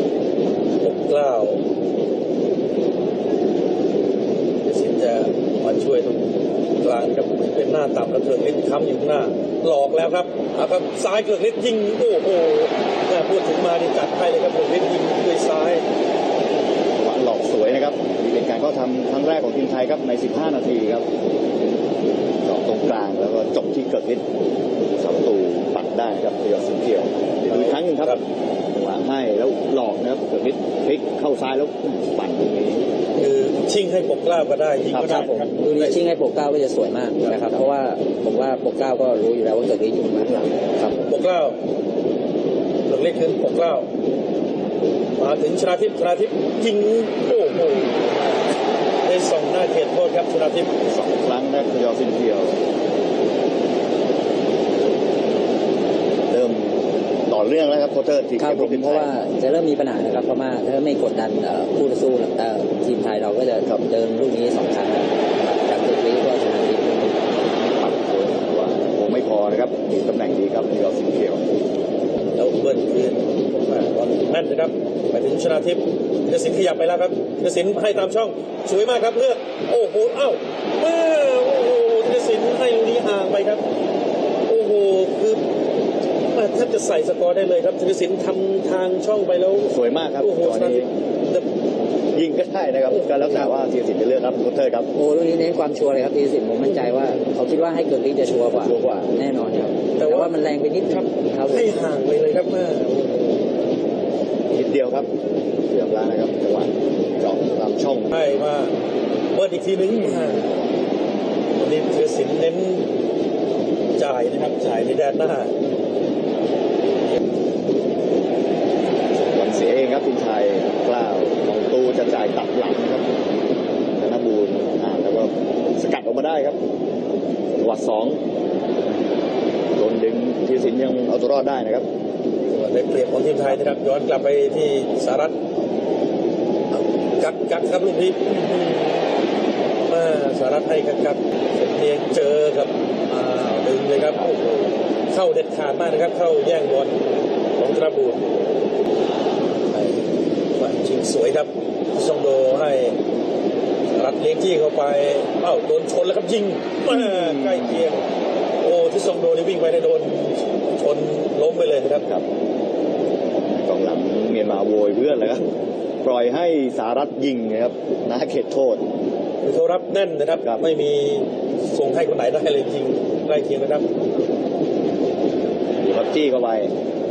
ปกเกล้าว เดยวสินจะมาช่วยตรงกลางครับเป็นหน้าต่ำแล้วเกิดฤทธิ์ค้ำอยู่ข้างหน้า หลอกแล้วครับเอาครับซ้ายเกิดฤทธิ์ยิงโอ้โหแม่พูดถึงมานี่จัดให้เลยครับเกิดฤทธิ์ยิงด้วยซ้ายจังหวะหลอกสวยนะครับนี่เป็นการเข้าทำครั้งแรกของทีมไทยครับใน 15 นาทีครับเจาะตรงกลางแล้วก็จบที่เกิดฤทธิ์เสาประตูปัดได้ครับประโยชน์สุนเกี่ยวเดี๋ยวดูอีกครั้งหนึ่งครับจังหวะให้แล้วหลอกนะครับเกิดฤทธิ์พลิกเข้าซ้ายแล้วปั่นตรงนี้ คือชชิงให้ปกเกล้าก็ได้ยิงก็คได้รับผมครับลูกนี้ชิงให้ปกเกล้าก็จะสวยมากนะครับ เพราะว่าผมว่าปกเกล้าก็รู้อยู่แล้วว่าเกิดอะไรอยู่ข้างหลังครับปกเกล้าหลังเล็กขึ้นปกเกล้ามาถึงชนาทิพย์ชนาทิพย์ยิงโอ้โหได้ส่องหน้าเขตโทษครับชนาทิพย์สองครั้งนะครับยอซินเทียว เริ่มต่ อเรื่องแล้วครับโคเตอร์ทีมครับผมขึ้นเพราะว่าจะเริ่มมีปัญหานะครับพม่าถ้าไม่กดดันเอ่อคู่ต่อสู้เอ่อทีมไทยเราก็จะเดินลูกนี้สองครั้งนะครับจากตึกนี้ก็ชนะทิพย์ปัดโค้งแต่ว่าโค้งไม่พอนะครับมีตำแหน่งดีครับยอซินเทียวแล้วเบิ้ลคืนมาบอลแม่นนะครับไปถึงชนาทิพย์ธีรศิลป์ขยับไปแล้วครับธีรศิลป์ให้ตามช่องสวยมากครับเลือกโอ้โหเอ้าแม่โอ้โหธีรศิลป์ให้ลูกนี้ห่างไปครับ โอ้โหคือแม่แท บจะใส่สกอร์ได้เลยครับธีรศิลป์ทำทางช่องไปแล้วสวยมากครับโอ้โหตอนชนะทินี้พย์แต่ยิงก็ได้นะครับก็แล้วแต่ว่าทีมสินจะเลือกครับโคเตอร์ครับโอ้ลูกนี้เน้นความชัวร์เลยครับทีสินผมมั่นใจว่าเขาคิดว่าให้เกิดลิจะชัวร์กว่าชัวร์กว่าแน่นอนครับแต่ว่ามันแรงไปนิดครับครับผมให้ห่างไปเลยครับแม่นิดเดียวครับเกือบแล้วนะครับจังหวะเจาะตามช่องให้มาเบิ้ลอีกทีนึงอ่าวันนี้ธีรศิลป์เน้นจ่ายนะครับจ่ายในแดนหน้า บอลเสียเองครับทีมไทยกล้าวของตูจะจ่ายตัดหลังครับธนบูรณ์อ่าแล้วก็สกัดออกมาได้ครับจังหวัดสองโดนดึงทีสินยังเอาตัวรอดได้นะครับ ได้เปรียบของทีมไท ย้อนกลับไปที่สหรัฐกักกักครับลูกนี้มาสหรัฐให้กักกักเสียเพียงเจอกับอ่าดึงเลยครับเข้าเด็ดขาดมากนะครับ เข้าแย่งบอลของธนบูรณ์ไปฝ่ายชิงสวยครับซองโดให้รัฐเลี้ยงจี้เข้าไปเอ้าโดนชนแล้วครับยิงมาใกล้เคียงโอ้ที่ซองโดนี่วิ่งไปได้โดนชนล้มไปเลยครับ ครับกองหลังเมียนมา โวยเพื่อนเลยครับปล่อยให้สารัฐยิงนะครับนาเขตโทษคือเขารับแน่นนะครับครับไม่มีส่งให้คนไหนได้เลยจริงใกล้เคียงนะครับดูครับจี้เข้าไป